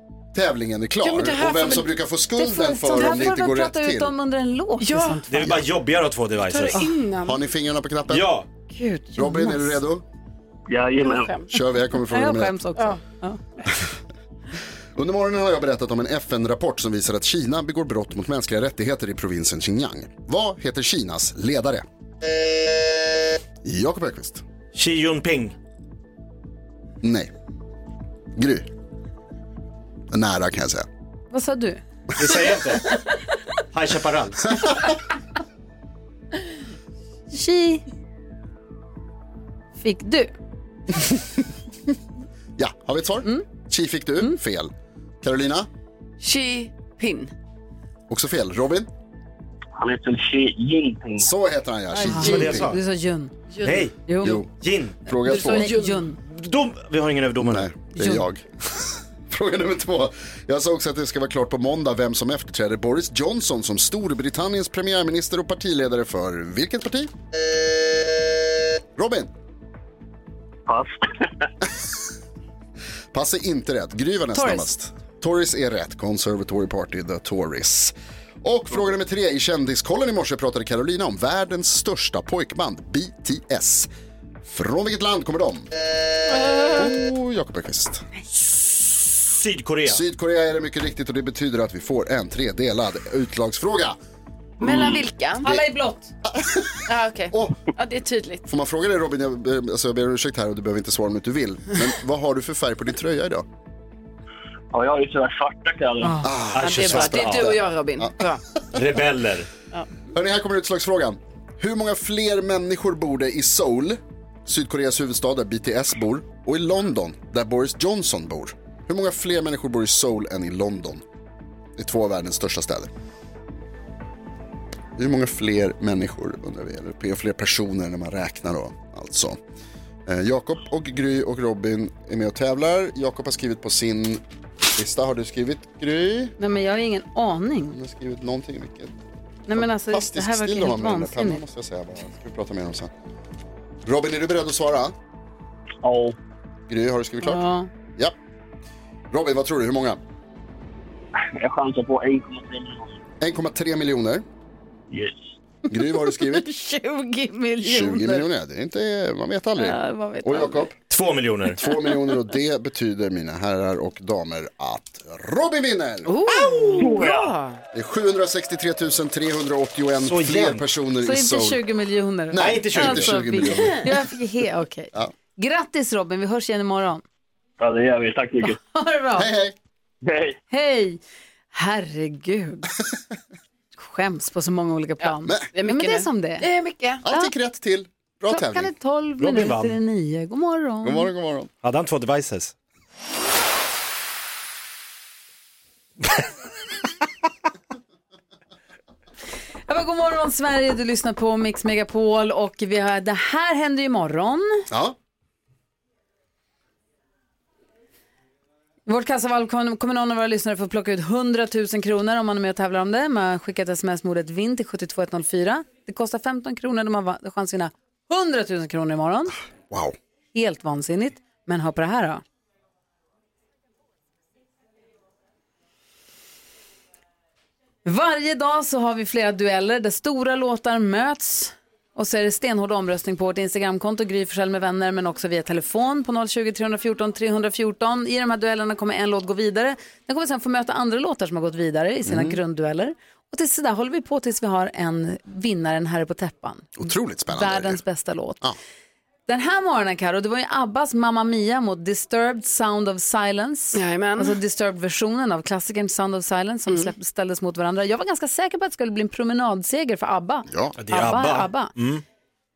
tävlingen är klar Ja, men det här och vem får som väl- brukar få Det, skulden får, sånt för här om det får inte vi går väl rätt prata ut till. om under en låt. i Ja, sånt Det är bara jobbigare att ha två devices. tar det innan. Har ni fingrarna på knappen? Ja, Gud, Robin, är Jonas. du redo? Jajamän. Kör vi, här kommer fråga Jag nummer ett. skäms också. Under morgonen har jag berättat om en FN-rapport som visar att Kina begår brott mot mänskliga rättigheter i provinsen Xinjiang. Vad heter Kinas ledare? Jakob Öqvist. Xi Jinping. Nej. Gry. Nära kan jag säga. Vad sa du? Det säger jag inte. High Chaparral. Chi fick du. Ja, har vi ett svar? Mm. Chi fick du. Fel. Carolina. Xi Pin. Också fel. Robin. Han heter Xi Jinping. Så heter han ja. Xi var det jag Jinping. sa. Du sa Jun. Nej, Jo. Jo. gin. Fråga Du två. sa Jun. Dom... Vi har ingen överdomare. Nej, det är jag. Fråga nummer två. Jag sa också att det ska vara klart på måndag vem som efterträder Boris Johnson som Storbritanniens premiärminister och partiledare för vilket parti? Robin, Pass. pass är inte rätt. Gry var näst Tories. snabbast. Tories är rätt. Conservatory Party, the Tories. Och fråga nummer tre. I Kändiskollen i morse pratade Carolina om världens största pojkband, BTS. Från vilket land kommer de? Oh, Jakob Öqvist. Sydkorea. Sydkorea är det mycket riktigt och det betyder att vi får en tredelad utlagsfråga. Mellan vilka? Alla i blått. Ja, okej. Och Ja, det är tydligt. får man fråga dig Robin, jag, eh, alltså, jag ber om ursäkt här och du behöver inte svara om du inte vill. Men vad har du för färg på din tröja idag? Ja, jag har ju tyvärr svarta kläder. Ja, det är bra. Det är du och jag Robin. Bra. Rebeller. Hörrni, här kommer utslagsfrågan. Hur många fler människor bor det i Seoul, Sydkoreas huvudstad där BTS bor, och i London där Boris Johnson bor? Hur många fler människor bor i Seoul än i London? Det är två av världens största städer. Hur många fler människor undrar vi, eller hur fler personer när man räknar då, alltså. Eh, Jakob och Gry och Robin är med och tävlar. Jakob har skrivit på sin lista. Har du skrivit Gry? Nej men jag har ingen aning. Hon har skrivit någonting, vilket Nej men alltså det Fantastisk här verkar stil de har helt med den där pennan vansinnigt. måste jag säga bara. Ska vi prata mer om sen. Robin, är du beredd att svara? Ja, Gry, har du skrivit klart? Ja. Ja. Robin, vad tror du? Hur många? jag chansar på 1,3 miljoner. 1,3 miljoner. Yes. Gry, vad har du skrivit? 20 20 miljoner. miljoner. Det är inte, man vet aldrig. Ja, man vet och Jakob? Två miljoner. 2 miljoner och det betyder, mina herrar och damer, att Robin vinner! Oh, bra. Det är 763 381 Så fler jämnt. personer Så i inte Seoul. 20 miljoner. Nej, inte 20, inte Alltså, 20 vi- miljoner. Jag fick he, okej. Ja. Grattis Robin, vi hörs igen imorgon. Ja, det gör vi. Tack mycket. Ha det bra. Hej, hej! Hej. Hej! Herregud. Skäms på så många olika plan. Men- Ja, men det är som det är. Det är mycket. Allt gick rätt till. Bra Klockan är tävling. 12 Robin minuter vann. i nio. God morgon. God morgon, god morgon. Hade han två devices? Ja, men god morgon Sverige, du lyssnar på Mix Megapol och vi har, det här händer ju imorgon. Ja, Vårt kassavalv kom- kommer någon av våra lyssnare få plocka ut 100 000 kronor om man är med och tävlar om det. Man skickar ett sms med ordet vinn till 72104. Det kostar 15 kronor, de har va- chans att vinna 100 000 kronor imorgon. wow. Helt vansinnigt. Men hör på det här då. Varje dag så har vi flera dueller där stora låtar möts. Och så är det stenhård omröstning på vårt Instagramkonto, Gry Forssell med vänner, men också via telefon på 020 314 314. I de här duellerna kommer en låt gå vidare. Den kommer sen få möta andra låtar som har gått vidare i sina grunddueller. Och tills så där håller vi på tills vi har en vinnare, en herre på täppan. Otroligt spännande. Världens bästa låt. Ja. Den här morgonen Karo, det var ju Abbas Mamma Mia mot Disturbed Sound of Silence. Jajamän. Alltså Disturbed-versionen av klassikern Sound of Silence som släpp, ställdes mot varandra. Jag var ganska säker på att det skulle bli en promenadseger för ABBA. Ja. det är ABBA. ABBA. är ABBA. Mm.